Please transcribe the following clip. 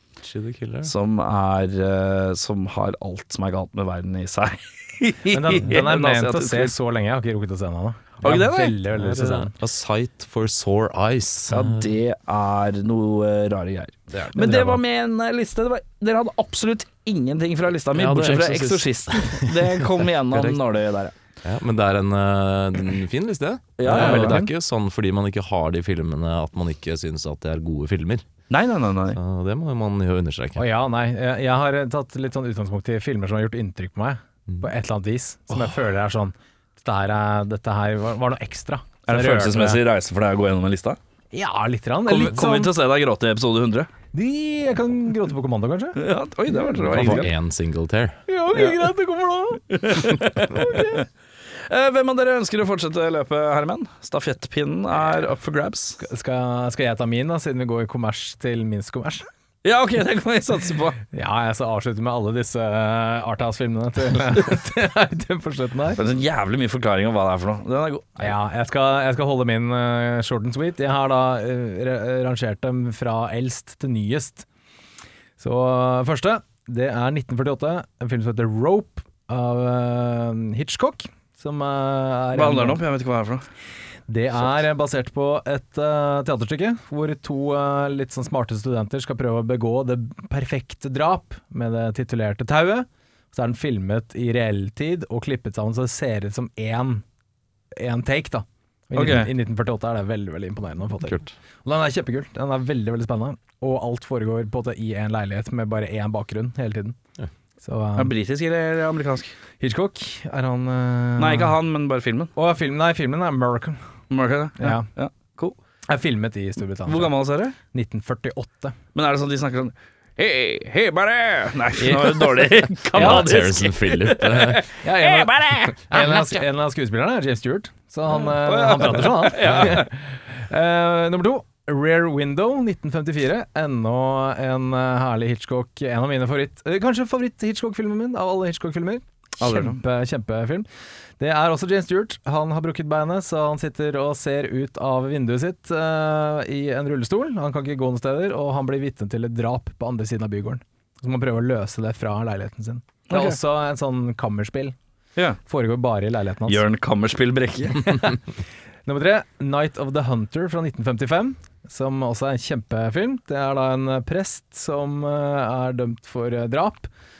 som, er, eh, som har alt som er galt med verden i seg. Men den, den er En ment å asiatisk se film. så lenge, jeg har ikke rukket å se den ennå. Har du Jeg ikke det, nei? Veldig, veldig lyst til å se den. A sight for sore eyes. Ja, det er noe eh, rare greier. Det er det. Men det var med en eh, liste. Det var, dere hadde absolutt ingenting fra lista mi, Ja, det er bortsett fra Exorcist. Exorcisten. Det kom igjennom Korrekt. nåløyet der, ja. Ja, men det er en, eh, en fin liste. Ja, ja, Eh, veldig det er ikke sånn fordi man ikke har de filmene at man ikke syns at det er gode filmer. Nei, nei, nei. nei. Eh, Det må man jo understreke. Å ja, nei. Jeg, jeg har tatt litt sånn utgangspunkt i filmer som har gjort inntrykk på meg, på et eller annet vis. Som jeg føler er sånn Dette her, er, dette her var, var noe ekstra. Er det en Som rørte meg. følelsesmessig reise for deg å gå gjennom en lista? Ja, litt. Rann. Kommer litt kommer vi sånn, til å se deg gråte i episode 100? de, jeg kan gråte på kommando, kanskje? Ja, oi, det var det. Man får én single tear. Ja, ok, greit, det kommer nå. Eh, Hvem av dere ønsker å fortsette løpet, herremenn? Stafettpinnen er up for grabs. Skal, skal jeg ta min, da, siden vi går i kommers til minst kommers? Ja, ok, det kan vi satse på. Ja, jeg skal avslutte med alle disse uh, Arthouse-filmene til, til, til på slutten her. Det er så jævlig mye forklaring om hva det er for noe. Den er god. Ja, jeg skal, jeg skal holde min eh, short and sweet. Jeg har da eh, ra- rangert dem fra eldst til nyest. Så eh, første, det er 1948, en film som heter Rope, av eh, Hitchcock. Som eh, er Hva handler den om? Jeg vet ikke hva det er for noe. Det er basert på et eh, teaterstykke hvor to eh, litt sånn smarte studenter skal prøve å begå det perfekte drap med det titulerte tauet. Så er den filmet i reell tid og klippet sammen så det ser ut som én, én take, da. I, Ok. 19, I 1948 er det veldig veldig imponerende å få til. Kult. Og den er kjempekul. Den er veldig veldig spennende. Og alt foregår på en måte i en leilighet med bare én bakgrunn hele tiden. Ja. Så eh, Er det britisk eller amerikansk? Hitchcock er han eh, Nei, ikke han, men bare filmen. Å, filmen, nei, filmen er American. America, Ja. ja. Cool. Er filmet i Storbritannia. Hvor gammel er dere? 1948. Men er det sånn de snakker sånn Hei, hei, bare Nei, nå var det dårlig kanadisk. Terence Phillip. eh, Ja, Hei, en, av, bare! Mm. en, av, en av skuespillerne er James Stewart, så han, eh, Å, ja. han prater sånn, han. Eh, nummer to. Rare Window 1954. Ennå en eh, herlig Hitchcock. En av mine favoritt... eh, kanskje favoritt-Hitchcock-filmen min av alle Hitchcock-filmer. Aldri hørt om. Kjempe, kjempefilm. Det er også James Stewart. Han har brukket beinet, så han sitter og ser ut av vinduet sitt eh, i en rullestol. Han kan ikke gå noen steder, og han blir vitne til et drap på andre siden av bygården. Så må han prøve å løse det fra leiligheten sin. Det er Ok. også en sånn kammerspill. Ja. Foregår bare i leiligheten hans. Jørn Kammerspill Brekke. Nummer tre, 'Night of the Hunter' fra 1955, som også er en kjempefilm. Det er da en eh, prest som eh, er dømt for eh, drap,